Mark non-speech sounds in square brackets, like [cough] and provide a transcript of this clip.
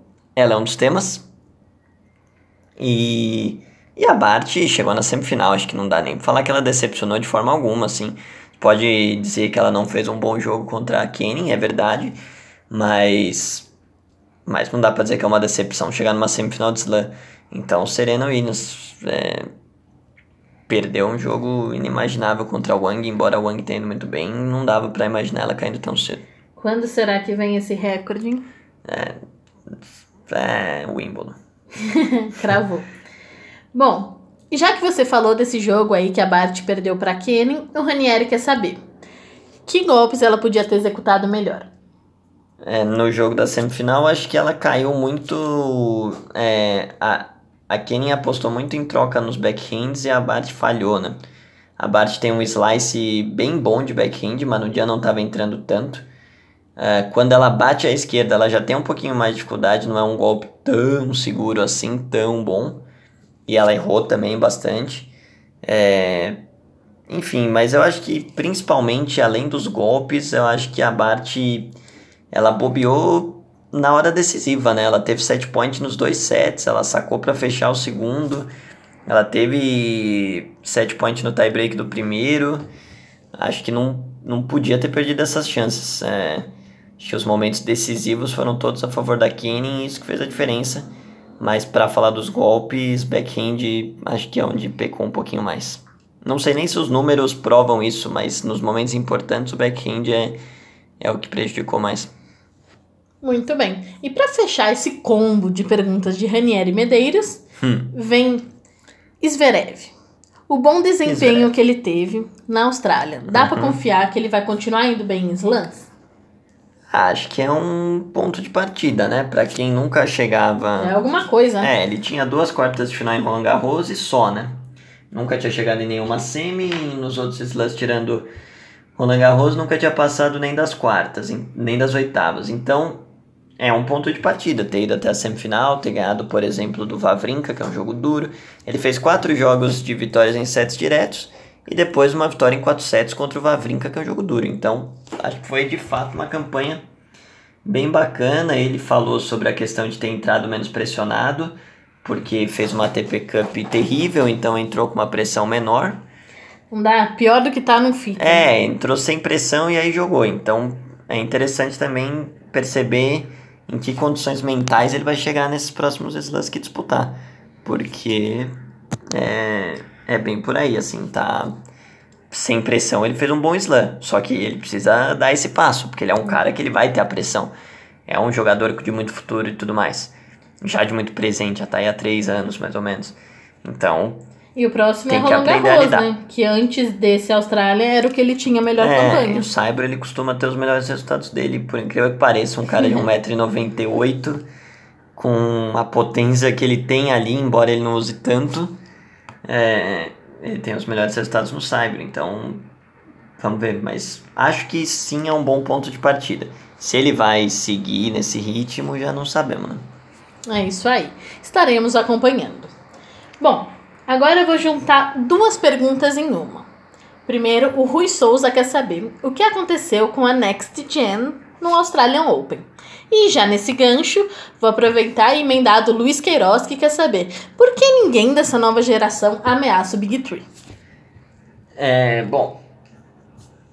Ela é um dos temas. E, e a Bart chegou na semifinal, acho que não dá nem pra falar que ela decepcionou de forma alguma, assim. Pode dizer que ela não fez um bom jogo contra a Kenny, é verdade, mas mas não dá pra dizer que é uma decepção chegar numa semifinal de slam. Então, Serena Williams é, perdeu um jogo inimaginável contra a Wang, embora a Wang tenha ido muito bem, não dava pra imaginar ela caindo tão cedo. Quando será que vem esse recorde? É, Wimbledon. [laughs] Cravou. Bom, e já que você falou desse jogo aí que a Bart perdeu pra Kenny, o Ranieri quer saber. Que golpes ela podia ter executado melhor? É, no jogo da semifinal, acho que ela caiu muito. É, a, a apostou muito em troca nos backhands e a Bart falhou, né? A Bart tem um slice bem bom de backhand, mas no dia não estava entrando tanto. Uh, quando ela bate à esquerda, ela já tem um pouquinho mais de dificuldade, não é um golpe tão seguro assim, tão bom. E ela errou também bastante. É... Enfim, mas eu acho que principalmente além dos golpes, eu acho que a Bart ela bobeou na hora decisiva, né? Ela teve set point nos dois sets, ela sacou para fechar o segundo. Ela teve set point no tiebreak do primeiro. Acho que não, não podia ter perdido essas chances. É, acho que os momentos decisivos foram todos a favor da Kenny e isso que fez a diferença. Mas para falar dos golpes, backhand acho que é onde pecou um pouquinho mais. Não sei nem se os números provam isso, mas nos momentos importantes o backhand é, é o que prejudicou mais. Muito bem. E para fechar esse combo de perguntas de Ranieri Medeiros, hum. vem Zverev. O bom desempenho Zverev. que ele teve na Austrália, dá uhum. para confiar que ele vai continuar indo bem em slams? Acho que é um ponto de partida, né? Para quem nunca chegava. É alguma coisa. Né? É, ele tinha duas quartas de final em Roland Garros e só, né? Nunca tinha chegado em nenhuma semi, e nos outros slams tirando Roland Garros, nunca tinha passado nem das quartas, nem das oitavas. Então, é um ponto de partida ter ido até a semifinal, ter ganhado, por exemplo, do Vavrinka, que é um jogo duro. Ele fez quatro jogos de vitórias em sets diretos e depois uma vitória em quatro sets contra o Vavrinka, que é um jogo duro. Então, acho que foi de fato uma campanha bem bacana. Ele falou sobre a questão de ter entrado menos pressionado, porque fez uma ATP Cup terrível, então entrou com uma pressão menor. Não dá, pior do que tá no FIT. É, né? entrou sem pressão e aí jogou. Então, é interessante também perceber em que condições mentais ele vai chegar nesses próximos slams que disputar. Porque é, é bem por aí, assim, tá sem pressão. Ele fez um bom slam, só que ele precisa dar esse passo, porque ele é um cara que ele vai ter a pressão. É um jogador de muito futuro e tudo mais. Já de muito presente, já tá aí há três anos, mais ou menos. Então, e o próximo é Roland Garros, né? Que antes desse Austrália era o que ele tinha melhor é, campanha. o Cyber ele costuma ter os melhores resultados dele, por incrível que pareça, um cara de [laughs] 1,98m com a potência que ele tem ali, embora ele não use tanto, é, ele tem os melhores resultados no Cyber, então vamos ver, mas acho que sim é um bom ponto de partida. Se ele vai seguir nesse ritmo, já não sabemos, né? É isso aí. Estaremos acompanhando. Bom, Agora eu vou juntar duas perguntas em uma. Primeiro, o Rui Souza quer saber o que aconteceu com a Next Gen no Australian Open. E já nesse gancho, vou aproveitar e emendar do Luiz Queiroz que quer saber por que ninguém dessa nova geração ameaça o Big Three. É, bom.